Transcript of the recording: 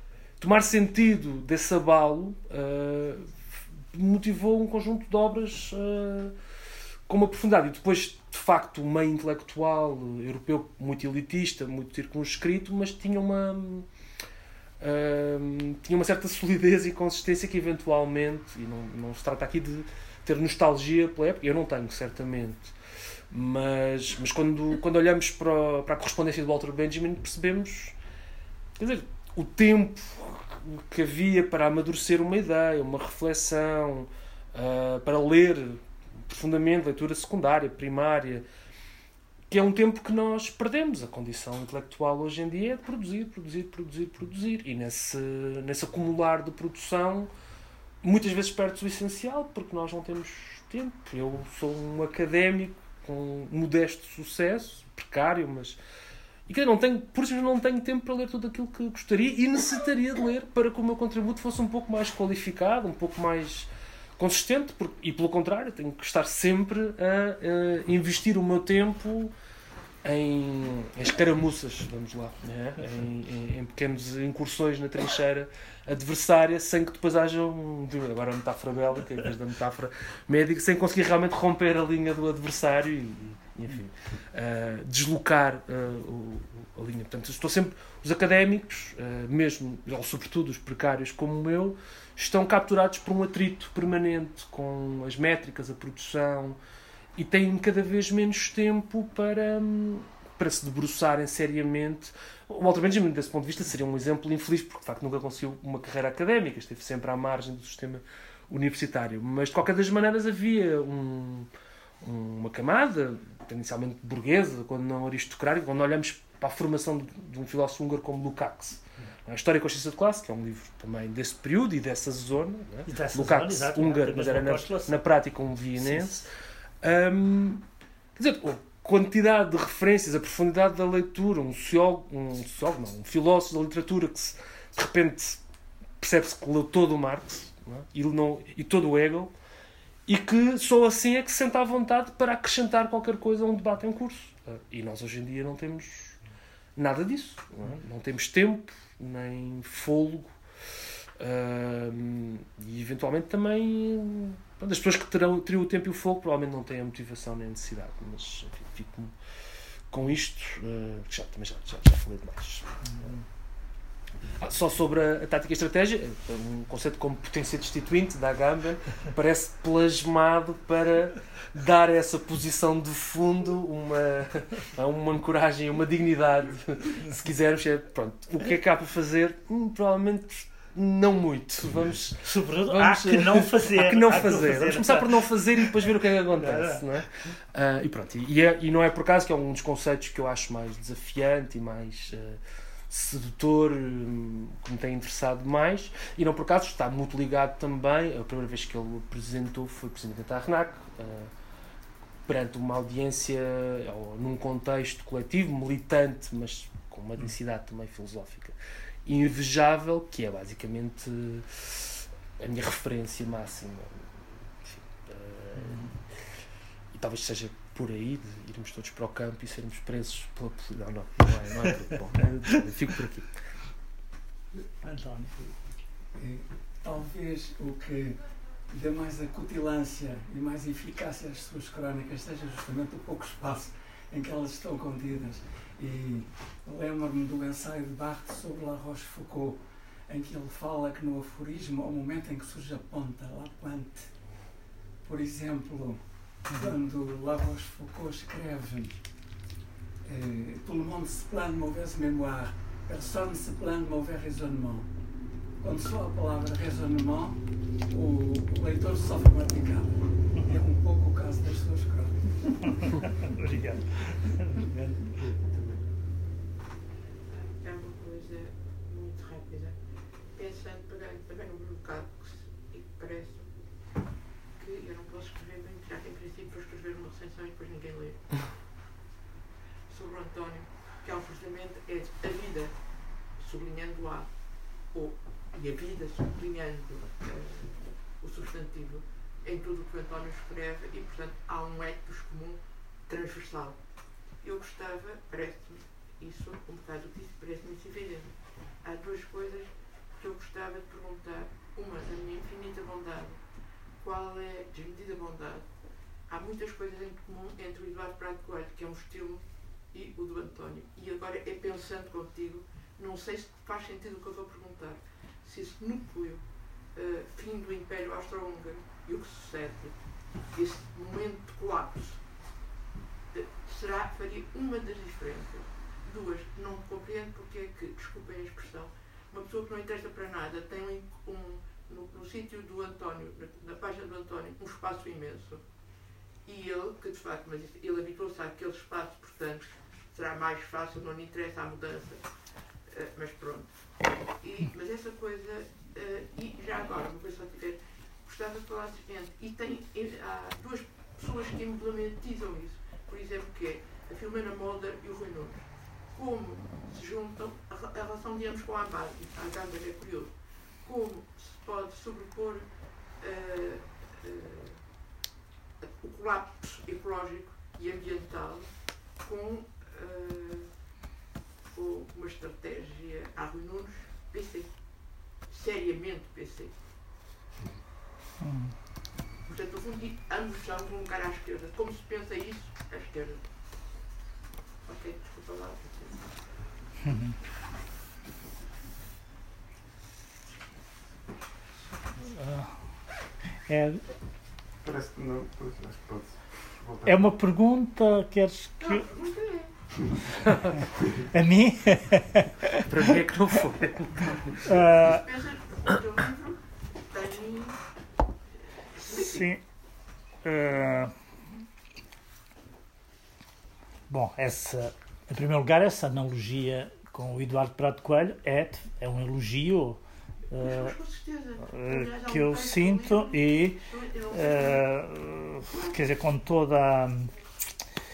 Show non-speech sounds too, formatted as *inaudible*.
tomar sentido desse abalo uh, motivou um conjunto de obras uh, com uma profundidade. E depois, de facto, o meio intelectual europeu muito elitista, muito circunscrito, mas tinha uma. Uh, tinha uma certa solidez e consistência que eventualmente, e não, não se trata aqui de ter nostalgia pela época, eu não tenho, certamente, mas, mas quando, quando olhamos para, para a correspondência do Walter Benjamin, percebemos quer dizer, o tempo que havia para amadurecer uma ideia, uma reflexão, uh, para ler profundamente, leitura secundária, primária, que é um tempo que nós perdemos. A condição intelectual hoje em dia é de produzir, produzir, produzir, produzir. E nesse, nesse acumular de produção, muitas vezes perde-se o essencial, porque nós não temos tempo. Eu sou um académico com modesto sucesso, precário, mas. E que não tenho, por isso não tenho tempo para ler tudo aquilo que gostaria e necessitaria de ler para que o meu contributo fosse um pouco mais qualificado, um pouco mais consistente, porque, e pelo contrário, tenho que estar sempre a, a investir o meu tempo em, escaramuças, vamos lá, né? em, em, em pequenas incursões na trincheira adversária, sem que depois haja um. Agora a metáfora bélica, em vez da metáfora médica, sem conseguir realmente romper a linha do adversário e, enfim, uh, deslocar uh, a linha. Portanto, estou sempre. Os académicos, uh, mesmo, ou sobretudo os precários como eu, estão capturados por um atrito permanente com as métricas, a produção, e têm cada vez menos tempo para, hum, para se debruçarem seriamente. O Walter Benjamin, desse ponto de vista, seria um exemplo infeliz, porque de facto nunca conseguiu uma carreira académica, esteve sempre à margem do sistema universitário. Mas de qualquer das maneiras havia um, uma camada, inicialmente burguesa, quando não aristocrática, quando olhamos para a formação de um filósofo húngaro como Lukács. A História e Consciência de Classe, que é um livro também desse período e dessa zona. Né? Lukács, húngaro, mas era na, na prática um vienense. Um, quer dizer, a quantidade de referências, a profundidade da leitura, um sociólogo, um, sociólogo não, um filósofo da literatura que se, de repente percebe-se que leu todo o Marx é? e, não, e todo o Hegel e que só assim é que se sente à vontade para acrescentar qualquer coisa a um debate em curso. E nós hoje em dia não temos nada disso. Não, é? não temos tempo, nem fôlego. Uh, e eventualmente também as pessoas que terão, teriam o tempo e o fogo provavelmente não têm a motivação nem a necessidade. Mas enfim, fico com isto. Uh, já, também já, já, já falei demais. Ah, só sobre a, a, tática e a estratégia, um conceito como potência destituinte da Agamben parece plasmado para dar a essa posição de fundo uma, *laughs* uma ancoragem, uma dignidade, se quisermos. É, pronto, o que é que há para fazer? Hum, provavelmente não muito. Vamos, Sobretudo, vamos há que não fazer. Há que não fazer. fazer. Vamos começar por não fazer e depois ver o que é que acontece. Não é? Uh, e pronto, e, é, e, não é por acaso que é um dos conceitos que eu acho mais desafiante e mais. Uh, sedutor, hum, que me tem interessado mais, e não por acaso está muito ligado também, a primeira vez que ele apresentou foi presidente da RNAC, uh, perante uma audiência, ou num contexto coletivo, militante, mas com uma densidade também filosófica invejável, que é basicamente a minha referência máxima. Enfim, uh, e talvez seja por aí de irmos todos para o campo e sermos presos pela Não, não, não é, não é Bom, *laughs* fico por aqui. António. Talvez o que dê mais acutilância e mais eficácia às suas crónicas seja justamente o pouco espaço em que elas estão contidas. E lembro-me do ensaio de Barthes sobre La Rochefoucauld, em que ele fala que no aforismo, ao momento em que surge a ponta, La Pointe, por exemplo, quando La Rochefoucauld escreve eh, Tout le monde se plaint de mauvaise mémoire, personne se plaint de mauvais raisonnement. Quando soa a palavra raisonnement, o, o leitor sofre uma picada. É um pouco o caso das suas crónicas. *laughs* Obrigado. *laughs* É uma coisa muito rápida. Pensando, pegando também no Bruno Carlos, e parece que eu não posso escrever bem, já que em princípio vou escrever uma recensão e depois ninguém lê. Sobre o António, que é um fundamento é a vida, A, ou, e a vida sublinhando uh, o substantivo em tudo o que o António escreve e, portanto, há um ethos comum transversal. Eu gostava, parece-me isso, um bocado disso, parece-me isso evidente. Há duas coisas que eu gostava de perguntar. Uma, da minha infinita bondade qual é a desmedida bondade. Há muitas coisas em comum entre o Eduardo Prado Coelho, que é um estilo, e o do António. E agora é pensando contigo, não sei se faz sentido o que eu vou perguntar. Se esse núcleo uh, fim do Império Austro-Húngaro e o que sucede, esse momento de colapso, uh, será, faria uma das diferenças. Duas, não compreendo porque é que, desculpem a expressão, uma pessoa que não interessa para nada tem um, um no, no sítio do António, na, na, página do António, um espaço imenso. E ele, que de facto, mas ele habituou-se àquele espaço, portanto, será mais fácil, não lhe interessa a mudança. Uh, mas pronto. E, mas essa coisa, uh, e já agora, uma coisa só tiver, gostava de falar seguinte, e tem, há duas pessoas que implementizam isso, por exemplo, que é a Filomena Mulder e o Rui Nunes. Como se juntam, a, a relação, digamos, com a Amada, a Amada é curioso, como pode sobrepor uh, o colapso ecológico e ambiental com, com uma estratégia a Nunes PC. Seriamente PC. Hum. Portanto, no fundo, ambos já vão lugar à esquerda. Como se pensa isso, à esquerda. Ok, desculpa lá. Uhum. *laughs* É, Parece que não. Pois, pode. É uma pergunta, queres que. Não, a mim? Para mim é que não foi. Uh, sim. Uh, bom, essa, em primeiro lugar, essa analogia com o Eduardo Prato Coelho é, é um elogio uh, que eu sinto e quer dizer com toda a,